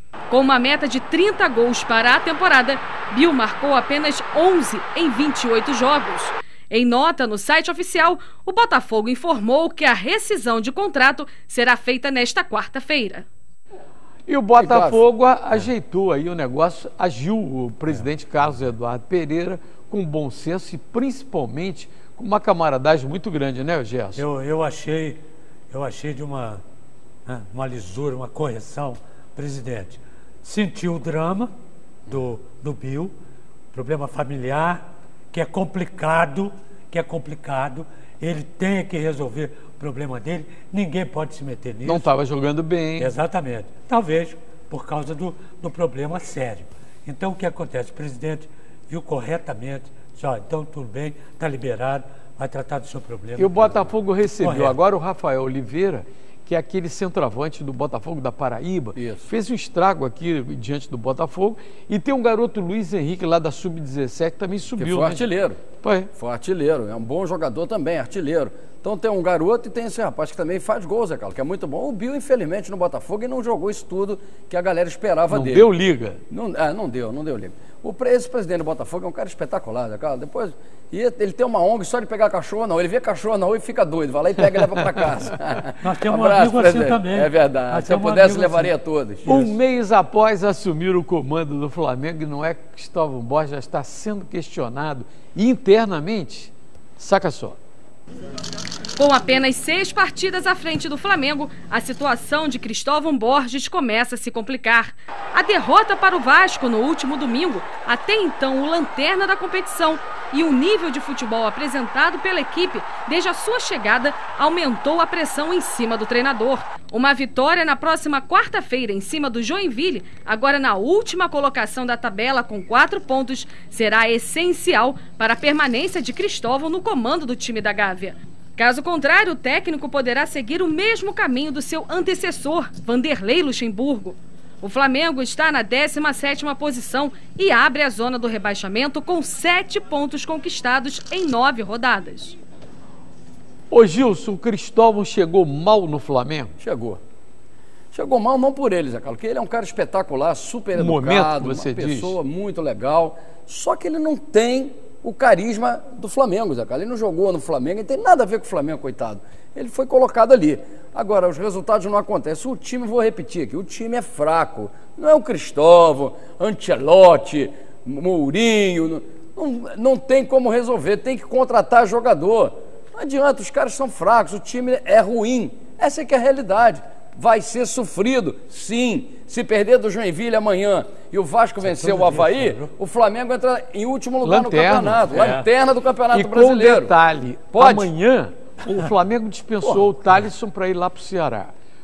Com uma meta de 30 gols para a temporada, Bill marcou apenas 11 em 28 jogos. Em nota no site oficial, o Botafogo informou que a rescisão de contrato será feita nesta quarta-feira. E o Botafogo ajeitou aí o negócio, agiu o presidente Carlos Eduardo Pereira com bom senso e principalmente com uma camaradagem muito grande, né, Gerson? Eu, eu achei, eu achei de uma, né, uma lisura, uma correção, presidente. Sentiu o drama do, do Bill, problema familiar, que é complicado, que é complicado. Ele tem que resolver o problema dele. Ninguém pode se meter nisso. Não estava jogando bem. Exatamente. Talvez por causa do, do problema sério. Então, o que acontece? O presidente viu corretamente, disse, ó, então tudo bem, está liberado, vai tratar do seu problema. E o Botafogo recebeu Correto. agora o Rafael Oliveira, que é aquele centroavante do Botafogo da Paraíba. Isso. Fez um estrago aqui diante do Botafogo. E tem um garoto Luiz Henrique lá da Sub-17 que também Que subiu. foi né? artilheiro. Foi. Foi artilheiro. É um bom jogador também, artilheiro. Então tem um garoto e tem esse rapaz que também faz gols, é, cara, que é muito bom. O Bill, infelizmente, no Botafogo, e não jogou isso tudo que a galera esperava Não dele. deu liga. Não, é, não deu, não deu liga. O, esse presidente do Botafogo é um cara espetacular, né, cara? Depois, e ele tem uma ONG só de pegar cachorro, não. Ele vê cachorro na rua e fica doido. Vai lá e pega e leva pra casa. Nós temos um amigo assim presidente. também. É verdade. Nós Se eu pudesse, levaria assim. todos. Um mês após assumir o comando do Flamengo, e não é que Cristóvão Borges já está sendo questionado internamente. Saca só. Com apenas seis partidas à frente do Flamengo, a situação de Cristóvão Borges começa a se complicar. A derrota para o Vasco no último domingo, até então o lanterna da competição, e o nível de futebol apresentado pela equipe desde a sua chegada aumentou a pressão em cima do treinador. Uma vitória na próxima quarta-feira em cima do Joinville, agora na última colocação da tabela com quatro pontos, será essencial para a permanência de Cristóvão no comando do time da Gávea. Caso contrário, o técnico poderá seguir o mesmo caminho do seu antecessor, Vanderlei Luxemburgo. O Flamengo está na 17ª posição e abre a zona do rebaixamento com sete pontos conquistados em nove rodadas. Ô Gilson, o Cristóvão chegou mal no Flamengo? Chegou. Chegou mal não por ele, Zé Carlos, porque ele é um cara espetacular, super Um momento, educado, você uma diz. pessoa muito legal. Só que ele não tem o carisma do Flamengo, Zé Carlos. Ele não jogou no Flamengo, ele tem nada a ver com o Flamengo, coitado. Ele foi colocado ali. Agora, os resultados não acontecem. O time, vou repetir aqui, o time é fraco. Não é o Cristóvão, Ancelotti, Mourinho. Não, não, tem como resolver, tem que contratar jogador. Não adianta, os caras são fracos, o time é ruim. Essa é que é a realidade. vai ser sofrido. Sim, se perder do Joinville amanhã e o Vasco vencer o Havaí, o Flamengo entra em último lugar Lanterna. no campeonato. É. Lanterna do Campeonato E com um Brasileiro. detalhe, Pode? amanhã o Flamengo dispensou o Thalisson para ir lá para o Ceará.